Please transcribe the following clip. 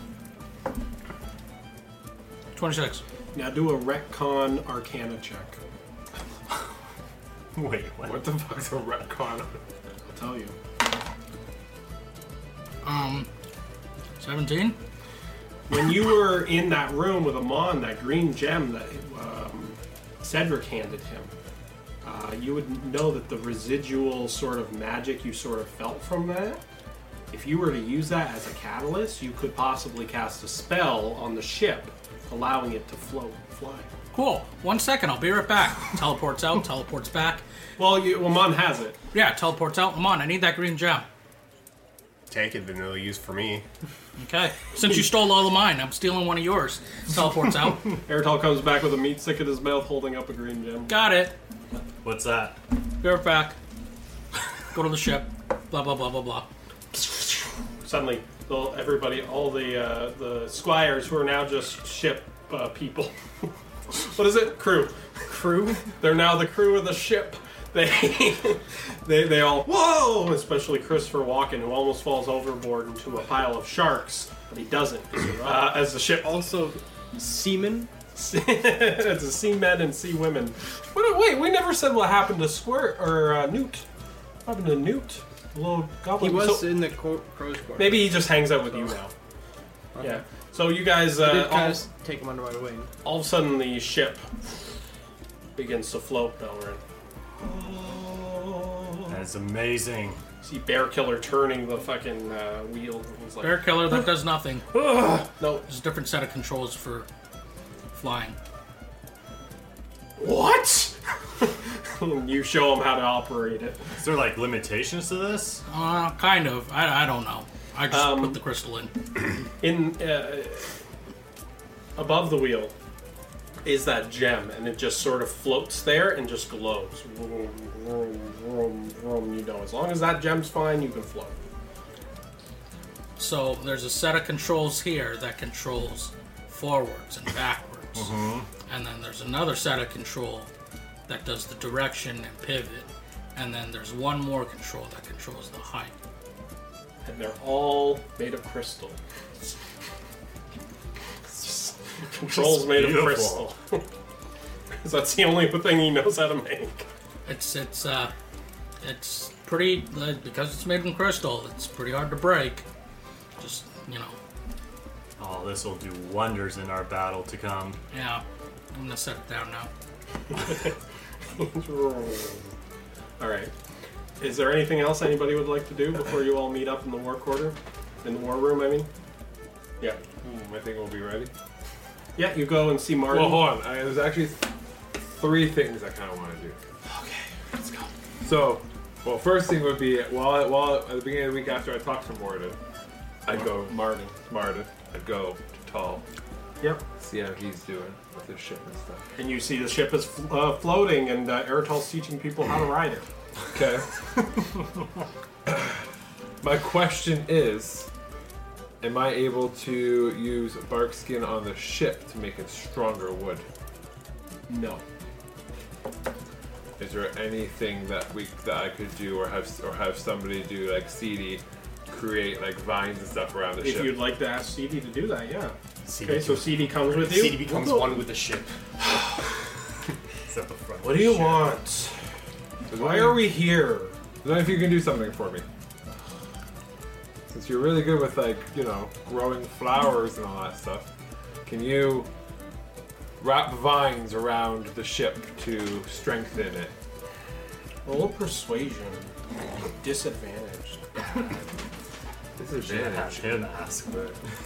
twenty-six. now do a retcon arcana check. Wait, what? What the fuck's a retcon? I'll tell you. Um, seventeen. When you were in that room with Amon, that green gem that um, Cedric handed him, uh, you would know that the residual sort of magic you sort of felt from that, if you were to use that as a catalyst, you could possibly cast a spell on the ship, allowing it to float, fly. Cool. One second, I'll be right back. Teleports out. Teleports back. Well, you, Amon has it. Yeah, teleports out. Come on, I need that green gem. Take it, vanilla use for me. Okay. Since you stole all of mine, I'm stealing one of yours. Teleports out. Airtel comes back with a meat stick in his mouth, holding up a green gem. Got it. What's that? Be right back. Go to the ship. Blah blah blah blah blah. Suddenly, well, everybody, all the uh, the squires who are now just ship uh, people. what is it? Crew. Crew. They're now the crew of the ship. They, they, they all whoa! Especially Christopher Walken, who almost falls overboard into a pile of sharks, but he doesn't. Uh, as the ship Also, semen. it's a sea men and sea women. What, wait, we never said what happened to Squirt or uh, Newt. What happened to Newt? The little He goblin. was So in Oh. the cor- crow's court. maybe he just hangs out with you now. Yeah. So you guys, uh, all, kind of take him under my wing. all of a sudden the ship begins to float. Now we're in. That is amazing. See Bear Killer turning the fucking uh, wheel. He's like, Bear killer that does nothing. no, There's a different set of controls for flying. what? you show him how to operate it. Is there like limitations to this? Uh, kind of. I, I don't know. I just Um, put the crystal in. in uh, above the wheel is that gem and it just sort of floats there and just glows vroom, vroom, vroom, vroom. you know as long as that gem's fine you can float So there's a set of controls here that controls forwards and backwards. And then there's another set of control that does the direction and pivot. And then there's one more control that controls the height. and they're all made of crystal controls made of crystal beautiful. 'Cause that's the only thing he knows how to make It's it's uh it's pretty like, because it's made from crystal, it's pretty hard to break. Just you know, Oh, this will do wonders in our battle to come. yeah. I'm gonna set it down now. all right is there anything else anybody would like to do before you all meet up in the war quarter in the war room i mean yeah I think we'll be ready. Yeah, you go and see Martin. Well, hold on. I, there's actually th- three things I kind of want to do. Okay, let's go. So, well, first thing would be while while at the beginning of the week after I talked to Morden, I'd go Martin. Marden. I'd go to Tall, Yep. see how he's doing with his ship and stuff. And you see the ship is fl- uh, floating, and uh, Eritol's teaching people how to ride it. Okay. My question is, am I able to use bark skin on the ship to make it stronger wood? No. Is there anything that we that I could do, or have or have somebody do like CD, create like vines and stuff around the If ship? you'd like to ask CD to do that, yeah. CD, Okay, so CD comes with you. CD becomes We'll go- one with the ship. It's at the front. What do you want? Why are we here? I don't know if you can do something for me. Since you're really good with like you know growing flowers and all that stuff, can you wrap vines around the ship to strengthen it? Roll persuasion. Disadvantaged. This Have him ask. But...